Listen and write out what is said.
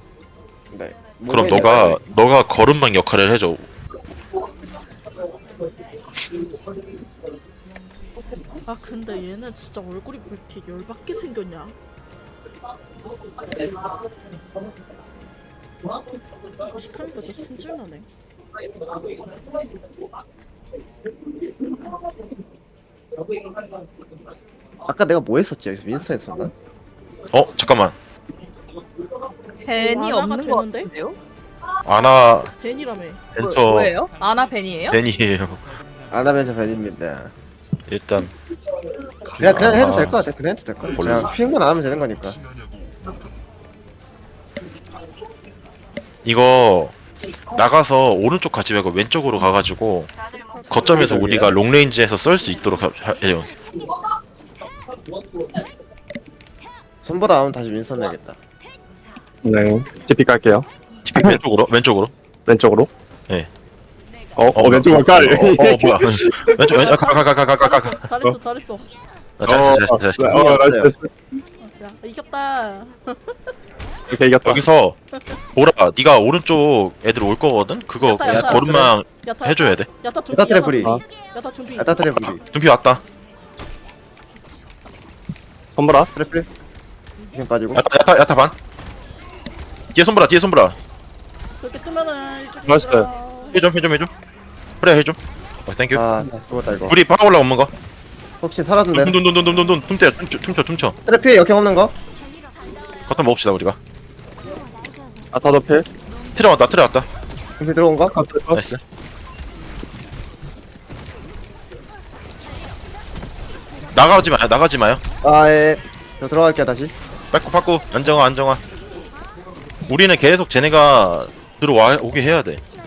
네. 그럼 너가 너가 걸음망 역할을 해줘. 아 근데 얘는 진짜 얼굴이 왜 이렇게 열받게 생겼냐? 피카니까 또 승질나네. 아까 내가 뭐 했었지? 윈스턴 했었나? 어 잠깐만. 벤이 뭐 없는 것 되는데? 같은데요? 아나 벤이라며. 뭐, 벤처 뭐예요? 아나 벤이에요? 벤이에요. 안 하면 저 벤입니다. 일단 그냥 그냥 해도 아, 될것 같아. 그냥 해도 될 것 같아. 몰라. 그냥 피행만 안 하면 되는 거니까. 이거 나가서 오른쪽 가지 말고 왼쪽으로 가가지고 거점에서 우리가 롱레인지에서 썰 수 있도록 하- 하- 해요. 손보라 하면 다시 윈스턴 내야겠다. 네, TP 깔게요. TP 왼쪽으로 왼쪽으로. 왼쪽으로. 네. 어, 어, 왼쪽으로 깔. 어, 어, 어 뭐야? 왼쪽 왼쪽 가가가가가가가. 잘했어, 잘했어, 잘했어. 잘했어 잘했어 잘했어. 어, 나이스, 나이스. 야, 이겼다. 이렇게 이겼다. 여기서 보라 네가 오른쪽 애들 올 거거든. 그거 야타, 야타. 걸음망 야타, 해줘야 돼. 야타 준비. 야타 트래플이. 아. 야타 준비. 야타 트래플이. 둠피 왔다. 선보라. 트래플. 지금 빠지고. 야타 야타 야타 반. 뒤에 손보라 뒤에 손보라. 그렇게 뜨면은 이쪽. 나이스. 해좀 해좀 해좀. 그래 해좀. 어 땡큐. 아, 죽었다 이거. 우리 바로 올라오는 거. 혹시 살았는데? 둠둠둠둠둠둠 둠쳐 둠쳐 둠쳐 둠쳐. 트래플 역행 없는 거? 겉좀 먹읍시다 우리가. 아, 다더필. 틀어 왔다 틀어 왔다. 준비 들어온 거? 나이스. 나가지 마요 나가지 마요. 아, 예. 저 들어갈게요 다시. 빠꾸 빠꾸 안정화 안정화. 우리는 계속 쟤네가 들어와 오게 해야 돼.